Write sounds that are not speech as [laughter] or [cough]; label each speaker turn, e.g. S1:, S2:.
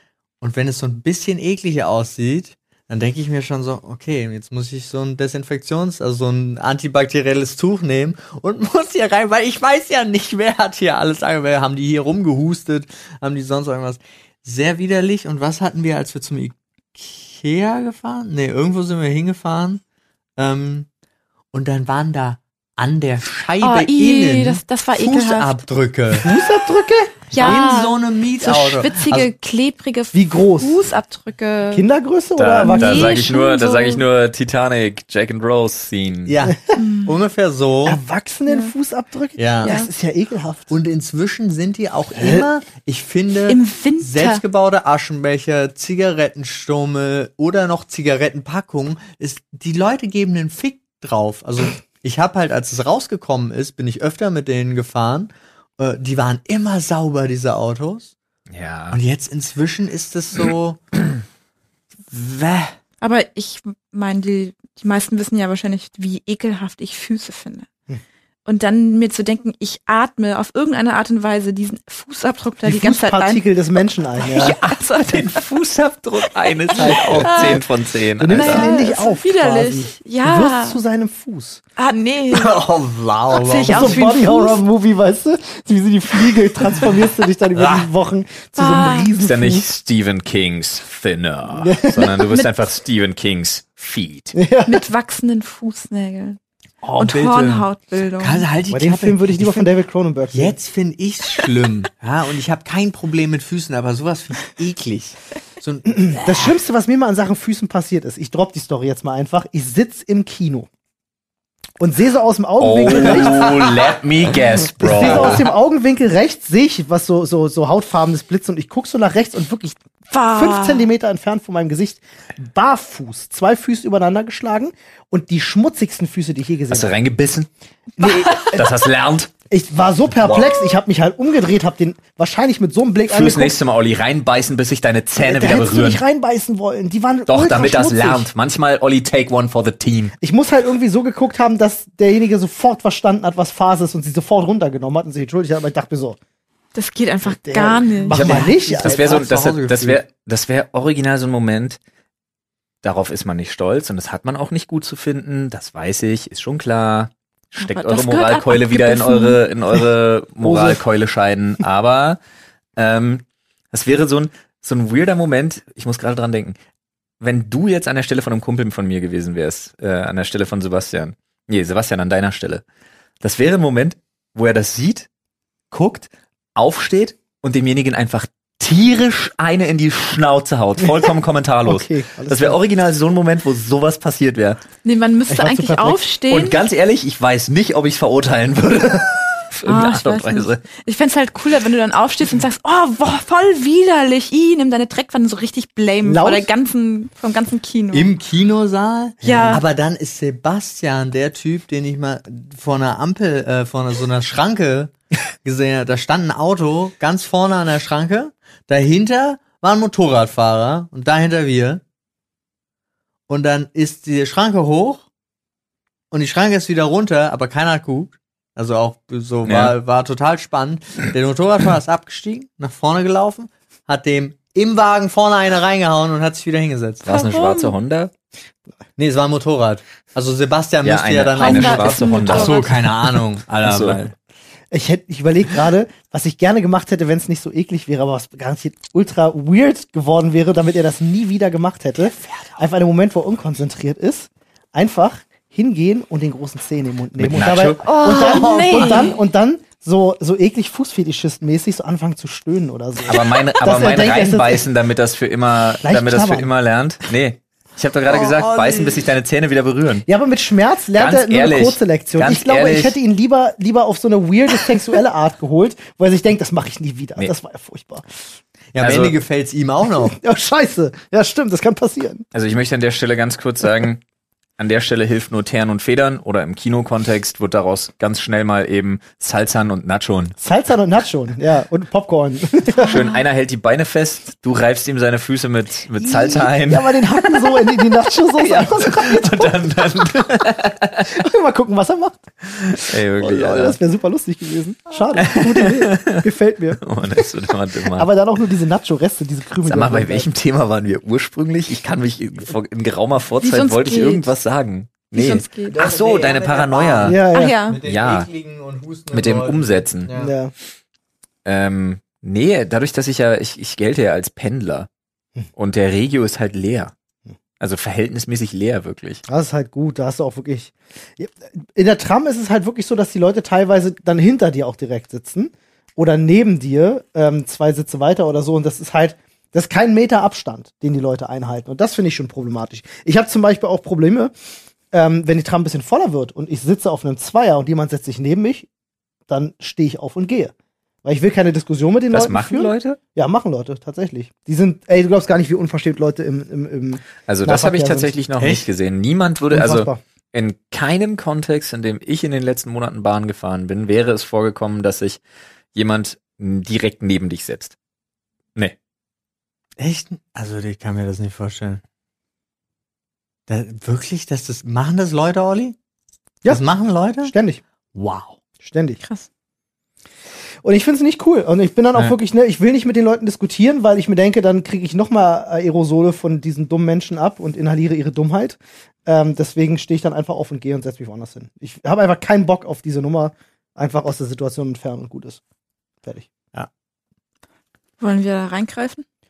S1: und wenn es so ein bisschen eklig aussieht, dann denke ich mir schon so, okay, jetzt muss ich so ein Desinfektions-, also so ein antibakterielles Tuch nehmen und [laughs] muss hier rein, weil ich weiß ja nicht, wer hat hier alles angemeldet. Haben die hier rumgehustet? Haben die sonst irgendwas? Sehr widerlich. Und was hatten wir, als wir zum Ikea gefahren? Nee, irgendwo sind wir hingefahren. Ähm, und dann waren da an der Scheibe
S2: Oh, ih,
S1: innen
S2: das- das war ekelhaft.
S1: Fußabdrücke.
S3: Fußabdrücke?
S2: Ja.
S1: In so einem
S2: So
S1: Mietauto.
S2: schwitzige,
S1: Also,
S2: klebrige
S3: Wie groß?
S2: Fußabdrücke.
S3: Kindergröße oder
S4: Da, da
S3: Erwachsene?
S2: Nee,
S4: sage ich
S2: schon
S4: nur, da
S2: so.
S4: sage ich nur Titanic, Jack and Rose Scene.
S1: ja,
S2: Hm.
S1: ungefähr so.
S3: Erwachsenenfußabdrücke?
S1: Ja.
S3: Das ist ja ekelhaft.
S1: Und inzwischen sind die auch immer, ich finde,
S2: Im Winter.
S1: selbstgebaute Aschenbecher, Zigarettenstummel oder noch Zigarettenpackungen, ist, die Leute geben einen Fick drauf. Also ich habe halt, als es rausgekommen ist, bin ich öfter mit denen gefahren. Äh, Die waren immer sauber, diese Autos.
S4: ja.
S1: Und jetzt inzwischen ist es so. [clears throat] Wäh.
S2: Aber ich meine, die, die meisten wissen ja wahrscheinlich, wie ekelhaft ich Füße finde. Und dann mir zu denken, ich atme auf irgendeine Art und Weise diesen Fußabdruck da die,
S3: die
S2: ganze Zeit ein.
S3: Fußpartikel des Menschen ein.
S2: [laughs]
S3: Ja.
S2: Ich atme den
S4: Fußabdruck eines halt [laughs] auch
S3: Ah.
S4: 10 von 10.
S3: Du nimmst
S2: Alter.
S3: ihn
S2: Ja,
S3: nicht
S2: ist
S3: auf.
S2: widerlich.
S3: Quasi.
S2: Ja.
S3: Du wirst zu seinem Fuß.
S2: Ah, nee.
S1: [laughs] [laughs] Oh, wow.
S2: Sehe ich
S1: warum-
S2: aus
S3: so
S2: wie ein
S3: Body
S2: Fuß.
S3: Horror Movie, weißt du? Wie sie die Fliege transformierst du dich dann über die Wochen zu so
S2: Ah.
S3: einem riesen
S4: Ist ja nicht Stephen Kings Thinner,
S3: [laughs]
S4: sondern du bist einfach Stephen Kings Feet.
S2: Mit wachsenden Fußnägeln.
S1: Oh,
S2: und
S1: bitte.
S2: Hornhautbildung.
S1: Karl, halt die
S3: Bei dem
S1: Klappe.
S3: Film würde ich lieber von
S1: find-
S3: David Cronenberg sehen.
S1: Jetzt finde ich's schlimm. [laughs] ja, und ich habe kein Problem mit Füßen, aber sowas finde ich eklig. So ein,
S3: Das Schlimmste, was mir mal an Sachen Füßen passiert ist, ich droppe die Story jetzt mal einfach. Ich sitz im Kino und sehe so aus dem
S4: Oh,
S3: Augenwinkel rechts.
S4: let
S3: [laughs]
S4: me guess,
S3: Ich sehe so aus
S4: bro.
S3: dem Augenwinkel rechts, sehe ich was so, so, so hautfarbenes Blitz und ich gucke so nach rechts und wirklich
S2: Bah.
S3: fünf Zentimeter entfernt von meinem Gesicht, barfuß, zwei Füße übereinander geschlagen und die schmutzigsten Füße, die ich je gesehen
S4: Hast du
S3: habe.
S4: reingebissen? Das hast du lernt.
S3: Ich war so perplex, ich habe mich halt umgedreht, habe den wahrscheinlich mit so einem Blick
S4: Fürs
S3: angeguckt,
S4: nächste Mal, Olli, reinbeißen, bis sich deine Zähne
S3: da
S4: wieder
S3: hättest du
S4: berühren.
S3: nicht reinbeißen wollen. Die waren
S4: Doch,
S3: ultra
S4: damit das
S3: schmutzig.
S4: lernt. Manchmal, Olli, take one for the team.
S3: Ich muss halt irgendwie so geguckt haben, dass derjenige sofort verstanden hat, was Phase ist und sie sofort runtergenommen hat und sich entschuldigt hat, aber ich dachte mir so,
S2: Das geht einfach
S3: der-
S2: gar
S3: Mach
S2: nicht.
S3: mal nicht.
S4: Das wäre so,
S1: hab's zu
S4: das,
S1: Hause
S4: das wäre, das wäre original so ein Moment. Darauf ist man nicht stolz und das hat man auch nicht gut zu finden. Das weiß ich, ist schon klar. Steckt
S2: Aber
S4: eure
S2: das gehört
S4: Moralkeule
S2: ab-
S4: wieder in
S2: abgebissen.
S4: eure,
S2: [laughs]
S4: in eure Moralkeule scheiden. Aber ähm, das wäre so ein, so ein weirder Moment. Ich muss gerade dran denken. Wenn du jetzt an der Stelle von einem Kumpel von mir gewesen wärst, äh, an der Stelle von Sebastian, nee, Sebastian an deiner Stelle, das wäre ein Moment, wo er das sieht, guckt, aufsteht und demjenigen einfach tierisch eine in die Schnauze haut. Vollkommen kommentarlos.
S3: okay, alles
S4: Das wäre original so ein Moment, wo sowas passiert wäre.
S2: Nee, man müsste
S3: Ich war zu
S2: eigentlich
S3: perplex.
S2: aufstehen.
S4: Und ganz ehrlich, ich weiß nicht, ob ich verurteilen würde. [laughs] Auf
S2: Ah,
S4: irgendeine
S2: ich
S4: Art und
S2: weiß
S4: Weise.
S2: nicht. Ich fänd's halt cooler, wenn du dann aufstehst und sagst, oh, boah, voll widerlich, i, nimm deine Dreckpfanne so richtig blamen
S3: Laut?
S2: vor der ganzen, vom ganzen Kino.
S1: Im Kinosaal?
S2: Ja.
S1: Aber dann ist Sebastian der Typ, den ich mal vor einer Ampel, äh, vor einer, so einer Schranke gesehen habe. Da stand ein Auto ganz vorne an der Schranke. Dahinter war ein Motorradfahrer und dahinter wir. Und dann ist die Schranke hoch und die Schranke ist wieder runter, aber keiner hat geguckt. Also auch so war, war total spannend. Der Motorradfahrer ist abgestiegen, nach vorne gelaufen, hat dem im Wagen vorne eine reingehauen und hat sich wieder hingesetzt.
S4: War es eine
S2: Warum?
S4: schwarze Honda?
S1: Nee, es war ein Motorrad. Also Sebastian
S4: Ja,
S1: müsste
S4: eine,
S1: ja dann
S4: eine
S2: Honda
S1: auch-
S2: ist ein
S4: schwarze Honda.
S1: Ach so,
S2: Motorrad.
S1: keine [laughs] Ahnung. Alter,
S4: Ach so.
S1: weil-
S3: Ich hätte, ich überlege gerade, was ich gerne gemacht hätte, wenn es nicht so eklig wäre, aber was garantiert ultra weird geworden wäre, damit er das nie wieder gemacht hätte. Einfach einen Moment, wo er unkonzentriert ist, einfach hingehen und den großen Zeh in den Mund nehmen
S4: Mit
S3: und dabei
S4: Nacho?
S3: und dann
S2: Oh, nee.
S3: und dann und dann so so eklig Fußfetischisten-mäßig so anfangen zu stöhnen oder so.
S4: Aber mein, aber
S3: er
S4: mein
S3: denkt, es ist-
S4: Reinbeißen, damit das für immer,
S3: Leicht
S4: damit das für
S3: knabbern.
S4: immer lernt. Nee. Ich habe doch gerade gesagt,
S1: Olli.
S4: beißen, bis sich deine Zähne wieder berühren.
S3: ja, aber mit Schmerz lernt
S4: Ganz
S3: er nur
S4: ehrlich,
S3: eine kurze Lektion.
S4: ganz
S3: Ich glaube,
S4: ehrlich.
S3: ich hätte ihn lieber lieber auf so eine weirde sexuelle Art geholt, wo er sich denkt, das mache ich nie wieder.
S4: Nee.
S3: Das war ja furchtbar.
S1: Ja, am
S4: Also-
S1: Ende gefällt's ihm auch noch.
S3: Ja, scheiße. Ja, stimmt, das kann passieren.
S4: Also ich möchte an der Stelle ganz kurz
S3: [laughs]
S4: sagen, an der Stelle hilft nur Tern und Federn oder im Kinokontext wird daraus ganz schnell mal eben Salzern und Nachon.
S3: Salzan und Nachschon, ja, und Popcorn. [laughs]
S4: Schön, einer hält die Beine fest, du reibst ihm seine Füße mit, mit Salsa ein.
S3: Ja, aber den Hacken so in die, die
S4: [laughs]
S3: Nachosauce. Ja.
S4: und dann, dann,
S3: [laughs] Mal gucken, was er macht.
S4: ey,
S3: Oh,
S4: wirklich,
S3: Leute,
S4: Alter.
S3: das wäre super lustig gewesen. Schade, gute Idee. Gefällt mir.
S4: Oh, Mann, das wird immer dümmer.
S3: Aber dann auch nur diese Nacho-Reste, diese Krümel.
S4: Sag
S3: die
S4: mal,
S3: da [laughs]
S4: bei
S3: drin
S4: welchem Thema waren wir ursprünglich? Ich kann mich in, vor- in geraumer
S2: Wie's
S4: Vorzeit
S2: uns
S4: wollte ich
S2: geht.
S4: irgendwas sagen.
S2: Wie's
S4: Nee.
S2: uns geht.
S4: Ach so,
S1: Nee,
S4: deine
S1: mit der
S4: Paranoia
S3: bleiben. äh, Ja,
S2: Ach
S3: ja.
S2: ja.
S1: Mit den
S4: Ja.
S1: ekligen und hustenden
S4: mit dem Um-
S1: Leuten.
S4: Umsetzen.
S1: Ja.
S3: ja.
S4: Ähm, nee, dadurch, dass ich ja, ich, ich gelte ja als Pendler
S3: Hm.
S4: und der Regio ist halt leer. Also verhältnismäßig leer, wirklich.
S3: Das ist halt gut, da hast du auch wirklich. In der Tram ist es halt wirklich so, dass die Leute teilweise dann hinter dir auch direkt sitzen oder neben dir, ähm, zwei Sitze weiter oder so. Und das ist halt, das ist kein Meter Abstand, den die Leute einhalten. Und das finde ich schon problematisch. Ich habe zum Beispiel auch Probleme, ähm, wenn die Tram ein bisschen voller wird und ich sitze auf einem Zweier und jemand setzt sich neben mich, dann stehe ich auf und gehe. Weil ich will keine Diskussion mit den
S4: Das
S3: Leuten
S4: machen
S3: führen.
S4: Leute?
S3: Ja, machen Leute, tatsächlich. Die sind, ey, du glaubst gar nicht, wie unverschämt Leute im, im, im
S4: Also das habe
S3: Nahverkehr
S4: ich
S3: sind.
S4: tatsächlich noch nicht
S1: Echt?
S4: gesehen. Niemand würde, also
S3: Unfassbar.
S4: in keinem Kontext, in dem ich in den letzten Monaten Bahn gefahren bin, wäre es vorgekommen, dass sich jemand m, direkt neben dich setzt. Nee.
S1: Echt? Also ich kann mir das nicht vorstellen. Da, wirklich, dass das machen das Leute, Olli?
S3: Ja.
S1: Das machen Leute?
S3: Ständig.
S1: Wow.
S3: Ständig.
S2: Krass.
S3: Und ich finde es nicht cool. Und ich bin dann auch
S1: Ja.
S3: wirklich, ne, ich will nicht mit den Leuten diskutieren, weil ich mir denke, dann kriege ich nochmal Aerosole von diesen dummen Menschen ab und inhaliere ihre Dummheit. Ähm, deswegen stehe ich dann einfach auf und gehe und setze mich woanders hin. Ich habe einfach keinen Bock auf diese Nummer. Einfach aus der Situation entfernen und gut ist. Fertig.
S2: Wollen wir da reingreifen?